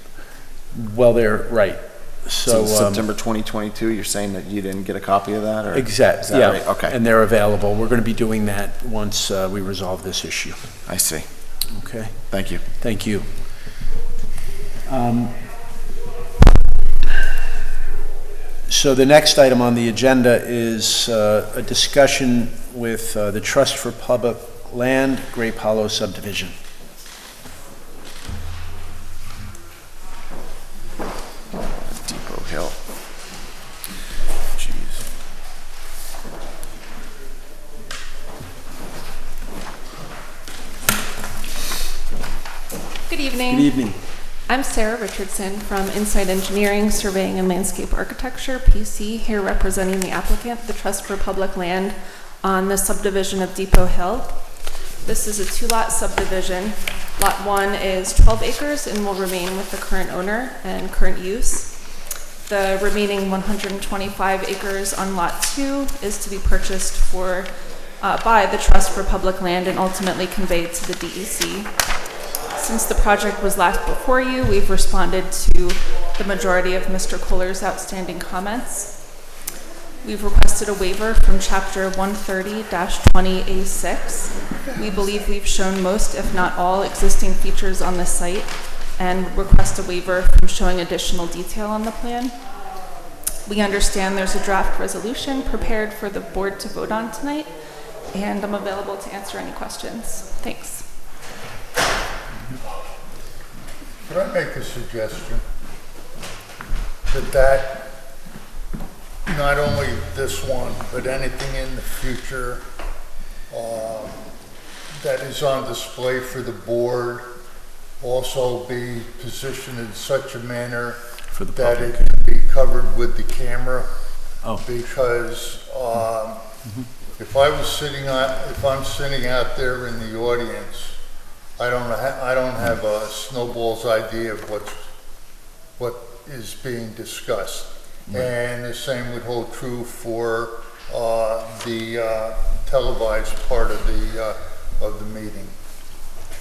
Well, they're, right, so. Since um, September 2022, you're saying that you didn't get a copy of that, or? Is Exactly, that right? yeah. Okay, And they're available. We're going to be doing that once uh, we resolve this issue. I see. Okay, Thank you. thank you. Um, So the next item on the agenda is uh, a discussion with uh, the Trust for Public Land, Grape Hollow subdivision. Depot Hill. Jeez. Good Good evening. evening. I'm Sarah Richardson from Inside Engineering, Surveying and Landscape Architecture, PC, here representing the applicant, the Trust for Public Land, on the subdivision of Depot Hill. This is a two-lot subdivision. Lot 1 is 12 acres and will remain with the current owner and current use. The remaining 125 acres on Lot 2 is to be purchased for, uh, by the Trust for Public Land and ultimately conveyed to the DEC. Since the project was last before you, we've responded to the majority of Mr. Kohler's outstanding comments. We've requested a waiver from Chapter 130-20A6. We believe we've shown most, if not all, existing features on the site and request a waiver from showing additional detail on the plan. We understand there's a draft resolution prepared for the board to vote on tonight, and I'm available to answer any questions. Thanks. Can I make a suggestion? That that, not only this one, but anything in the future uh, that is on display for the board also be positioned in such a manner For the that public. it can be covered with the camera. Oh. Because um, if I was sitting on, if I'm sitting out there in the audience, I don't, ha- I don't have a snowball's idea of what's, what is being discussed. And the same would hold true for uh, the uh, televised part of the, uh, of the meeting.